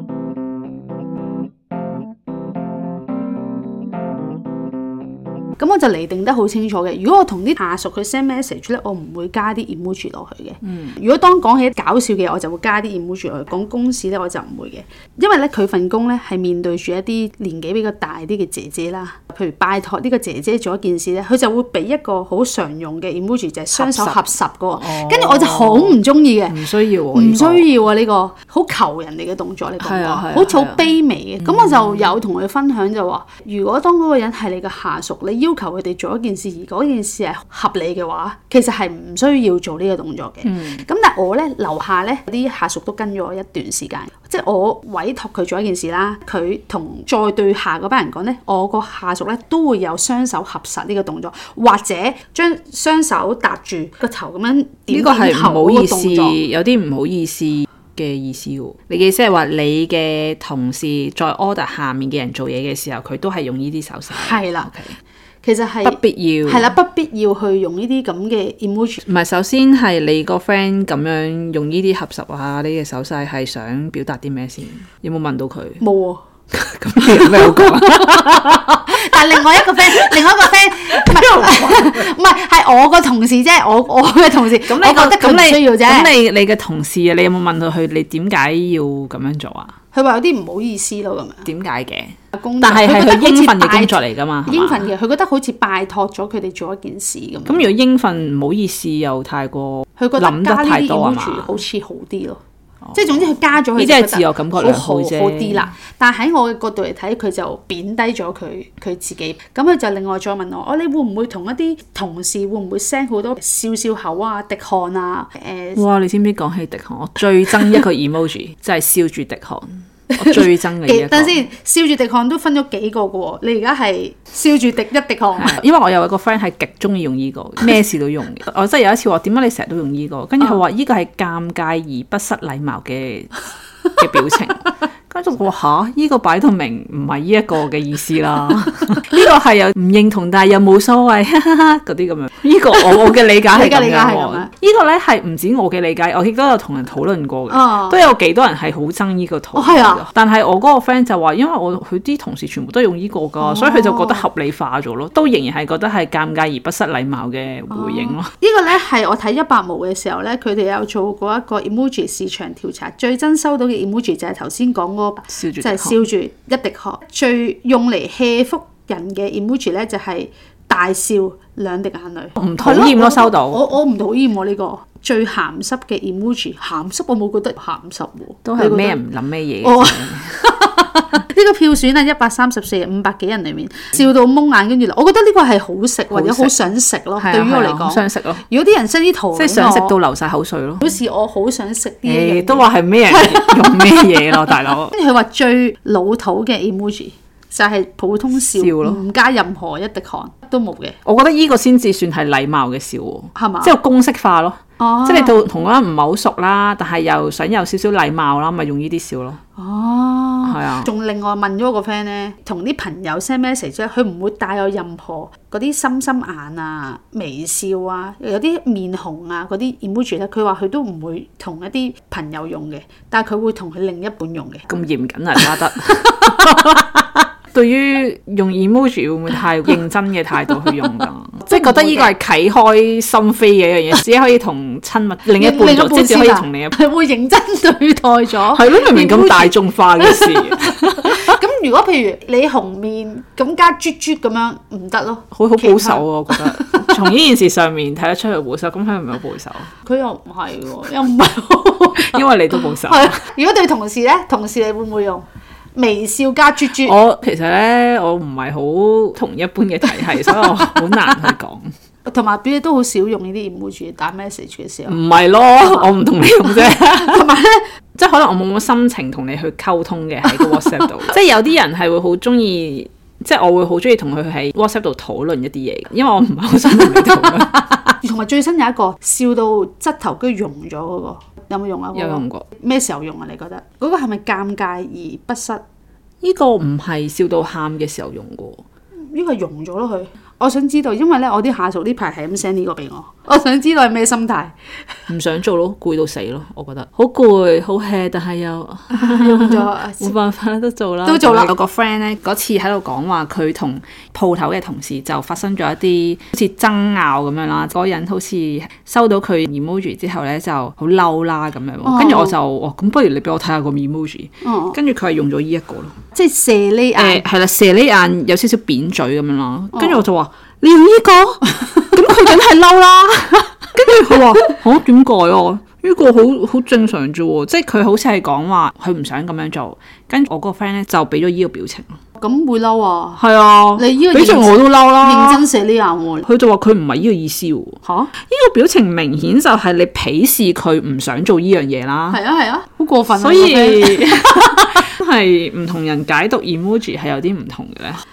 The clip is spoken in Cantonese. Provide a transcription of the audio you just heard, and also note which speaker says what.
Speaker 1: 咁我就釐定得好清楚嘅。如果我同啲下屬佢 send message 咧，我唔會加啲 emoji 落去嘅。如果當講起搞笑嘅，我就會加啲 emoji 落去；講公事咧，我就唔會嘅。因為咧佢份工咧係面對住一啲年紀比較大啲嘅姐姐啦，譬如拜託呢個姐姐做一件事咧，佢就會俾一個好常用嘅 emoji 就係雙手合十哦嗰個，跟住我就好唔中意嘅。
Speaker 2: 唔需要喎，
Speaker 1: 唔
Speaker 2: 呢個
Speaker 1: 需要啊！呢、個好求人哋嘅動作，你講
Speaker 2: 係
Speaker 1: 過，
Speaker 2: 啊係啊
Speaker 1: 好似好
Speaker 2: 係啊
Speaker 1: 卑微嘅。咁、我就有同佢分享就話，如果當嗰個人係你嘅下屬，你要求佢哋做一件事，而嗰件事係合理嘅話，其實係唔需要做呢個動作嘅。咁、
Speaker 2: 嗯
Speaker 1: 但係我咧樓下咧啲下屬都跟咗我一段時間，即係我委託佢做一件事啦，佢同再對下嗰班人講咧，我個下屬咧都會有雙手合實呢個動作，或者將雙手搭住個頭咁樣
Speaker 2: 呢
Speaker 1: 點
Speaker 2: 個
Speaker 1: 點
Speaker 2: 係
Speaker 1: 頭
Speaker 2: 唔好
Speaker 1: 嗰
Speaker 2: 意
Speaker 1: 個
Speaker 2: 思，
Speaker 1: 動作。
Speaker 2: 有啲唔好意思嘅意思喎。你嘅意思係話你嘅同事在 order 下面嘅人做嘢嘅時候，佢都係用呢啲手勢，
Speaker 1: 係啦其實
Speaker 2: 不
Speaker 1: 係
Speaker 2: 必要。
Speaker 1: 係啦，不必要去用呢啲咁嘅 emoji。
Speaker 2: 唔係，首先係你個 friend 咁樣用呢啲合十啊，呢嘅手勢係想表達啲咩先？有冇問 到佢？
Speaker 1: 冇 喎、
Speaker 2: 咁有咩好 講啊？
Speaker 1: 但係另外一個 friend，另外一個 friend 唔係唔係係我個同事啫，我我嘅同事，我覺得佢唔需要
Speaker 2: 咁
Speaker 1: 啫。
Speaker 2: 你你嘅同事啊，你有冇問到佢你點解要咁樣做啊？
Speaker 1: 佢話有啲唔好意思咯咁樣。
Speaker 2: 點解嘅？
Speaker 1: 工作
Speaker 2: 但係
Speaker 1: 佢
Speaker 2: 係
Speaker 1: 覺得好
Speaker 2: 佢
Speaker 1: 似
Speaker 2: 應份嘅
Speaker 1: 拜
Speaker 2: 工作嚟㗎嘛？係嘛
Speaker 1: 應份嘅，佢覺得好似拜託咗佢哋做一件事咁樣。
Speaker 2: 咁如果應份唔好意思又太過，
Speaker 1: 佢覺得
Speaker 2: 諗
Speaker 1: 加
Speaker 2: 得
Speaker 1: 呢
Speaker 2: 太
Speaker 1: 啲
Speaker 2: 多啊
Speaker 1: emoji
Speaker 2: 嘛？哦
Speaker 1: 好似好啲咯。即係總之佢加咗佢，
Speaker 2: 呢啲係自我感覺良
Speaker 1: 好
Speaker 2: 好
Speaker 1: 好
Speaker 2: 啫
Speaker 1: 好啲啦。但喺我嘅角度嚟睇，佢就貶低咗佢佢自己。咁佢就另外再問我：，哦，你會唔會同一啲同事會唔會 send 好多笑笑口啊、滴汗啊、誒、
Speaker 2: 哇！你知唔知講起滴汗，我最憎一個 emoji 就係笑住滴汗，我最憎嘅呢一
Speaker 1: 幾
Speaker 2: 個
Speaker 1: 等先，笑住滴汗都分咗幾個嘅喎。你而家係笑住滴一滴汗，
Speaker 2: 係因為我有一個 friend 係極中意用 呢、個，咩事都用嘅。我真係有一次話點解你成日都用呢、個，跟住
Speaker 1: 哦
Speaker 2: 佢話呢個係尷尬而不失禮貌嘅嘅 表情。跟住我話吓，呢、個擺到明唔係呢一個嘅意思啦。 呢個係有唔認同，但係又冇所謂嗰啲咁樣。呢、個我 我嘅理解係
Speaker 1: 你嘅
Speaker 2: 咁
Speaker 1: 理解
Speaker 2: 樣
Speaker 1: 係
Speaker 2: 喎。
Speaker 1: 咁樣
Speaker 2: 呢個咧係唔止我嘅理解，我亦都有同人討論過嘅，
Speaker 1: 哦
Speaker 2: 都有幾多人係好憎呢個圖。
Speaker 1: 哦係啊
Speaker 2: 但係我嗰個 friend 就話，因為我佢啲同事全部都用呢個㗎，
Speaker 1: 哦
Speaker 2: 所以佢就覺得合理化咗咯，都仍然係覺得係尷尬而不失禮貌嘅回應咯。
Speaker 1: 呢個咧哦係我睇一百毛嘅時候咧，佢哋有做過一個 emoji 市場調查，最真收到嘅 emoji 就係頭先講嗰個
Speaker 2: 笑住
Speaker 1: 就係
Speaker 2: 地
Speaker 1: 笑住一滴汗。最用嚟 hea 福人嘅 emoji 咧就係大笑兩滴眼淚。
Speaker 2: 唔討厭咯，收到
Speaker 1: 我我唔討厭我呢個最鹹濕嘅 emoji，鹹濕我冇覺得鹹濕喎。
Speaker 2: 都
Speaker 1: 你
Speaker 2: 係
Speaker 1: 覺得
Speaker 2: 咩唔諗咩嘢嘅
Speaker 1: 哦
Speaker 2: 啫。
Speaker 1: 呢個票選啊，一百三十四五百幾人裡面，笑到蒙眼，跟住我覺得呢個係好食或者好想食咯。
Speaker 2: 係啊
Speaker 1: 對於我嚟
Speaker 2: 係啊
Speaker 1: 講，哦
Speaker 2: 想食咯，
Speaker 1: 如果啲人 send 啲圖，
Speaker 2: 即係想食到。流晒口水咯。
Speaker 1: 好似啊我好想食呢一
Speaker 2: 誒，
Speaker 1: 樣嘢
Speaker 2: 都話係咩人用咩嘢咯，大佬。
Speaker 1: 跟住佢話最老土嘅 emoji 就係普通笑，
Speaker 2: 笑咯
Speaker 1: 唔加任何一滴汗都冇嘅，
Speaker 2: 我覺得呢個先至算係禮貌嘅笑喎，
Speaker 1: 係嘛
Speaker 2: 即係公式化咯。
Speaker 1: 哦
Speaker 2: 即係你到同嗰個人唔係好熟啦，但係又想有少少禮貌啦，咪用呢啲笑咯。
Speaker 1: 哦，
Speaker 2: 係啊
Speaker 1: 仲另外問咗我個 friend 咧，同啲朋友 send message 咧，佢唔會帶有任何嗰啲心心眼啊、微笑啊、有啲面紅啊嗰啲 emoji 咧，佢話佢都唔會同一啲朋友用嘅，但係佢會同佢另一半用嘅。
Speaker 2: 咁嚴謹啊，巴得。對於用 emoji 會唔會 太認真嘅態度去用㗎？ 即係覺得呢個係啟開心扉嘅一樣嘢，只可以同親密另一半做，即係只可以同另一半。
Speaker 1: 係啊 會認真對待咗。
Speaker 2: 係咯，明明咁大眾化嘅事，
Speaker 1: 咁如果譬如你紅面咁加啜啜咁樣唔得咯，
Speaker 2: 好好保守啊！
Speaker 1: 啊！
Speaker 2: 我覺得從呢件事上面睇得出佢保守，咁佢係咪好保 守？
Speaker 1: 佢又唔係喎，又唔係喎。
Speaker 2: 因為你都保守。
Speaker 1: 係啊如果對同事咧，同事你會唔會用微笑加啜啜？
Speaker 2: 我其實咧，我唔係好同一般嘅體系，所以我好難去講。
Speaker 1: 同埋表姐都好少用呢啲 emoji 打 message 嘅時候，
Speaker 2: 唔係咯，我唔 同你用啫。
Speaker 1: 同埋咧
Speaker 2: 即係可能我冇乜心情同你去溝通嘅喺 個 WhatsApp 度，即係有啲人係會好中意，即係我會好中意同佢喺 WhatsApp 度討論一啲嘢，因為我唔係好想同你討 論。
Speaker 1: 同埋最新有一個笑到側頭跟住溶咗嗰個，有冇用啊？嗰個
Speaker 2: 有用過，
Speaker 1: 咩時候用啊？你覺得嗰個係咪尷尬而不失
Speaker 2: 呢個唔係笑到喊嘅時候用嘅喎。
Speaker 1: 呢個溶咗咯佢。我想知道，因為咧我啲下屬呢排係咁 send 呢個俾我，我想知道係咩心 態。
Speaker 2: 唔想做咯，攰到死咯，我覺得好攰好 hea，但係又
Speaker 1: 用咗
Speaker 2: 冇辦法啦，都做啦，
Speaker 1: 都做啦
Speaker 2: 有個 friend 咧嗰次喺度講話，佢同鋪頭嘅同事就發生咗一啲好似爭拗咁樣啦。嗰個人好似收到佢 emoji 之後咧就好嬲啦咁樣
Speaker 1: 哦
Speaker 2: 喎，跟住我就哦咁，不如你俾我睇下個 emoji。
Speaker 1: 哦，
Speaker 2: 跟住佢係用咗呢一個咯，
Speaker 1: 即係射呢眼
Speaker 2: 誒係啦，射呢眼有少少扁嘴咁樣啦。跟住我就話你用呢 個，咁佢梗係嬲啦。 跟住佢話嚇點解啊？呢個好好正常啫喎，即係佢好似係講話佢唔想咁樣做，跟住我嗰個 friend 咧就俾咗呢個表情。
Speaker 1: 咁會嬲啊！
Speaker 2: 係啊，
Speaker 1: 你呢個
Speaker 2: 俾
Speaker 1: 認
Speaker 2: 咗我都嬲啦。
Speaker 1: 認真射呢眼喎
Speaker 2: 佢就話佢唔係呢個意思喎，呢、
Speaker 1: 吓？
Speaker 2: 個表情明顯就係你鄙視佢唔想做呢樣嘢啦。
Speaker 1: 係啊係啊，好過分啊！
Speaker 2: 所
Speaker 1: 我覺得
Speaker 2: 以真 係唔同人解讀 emoji 係有啲唔同嘅咧。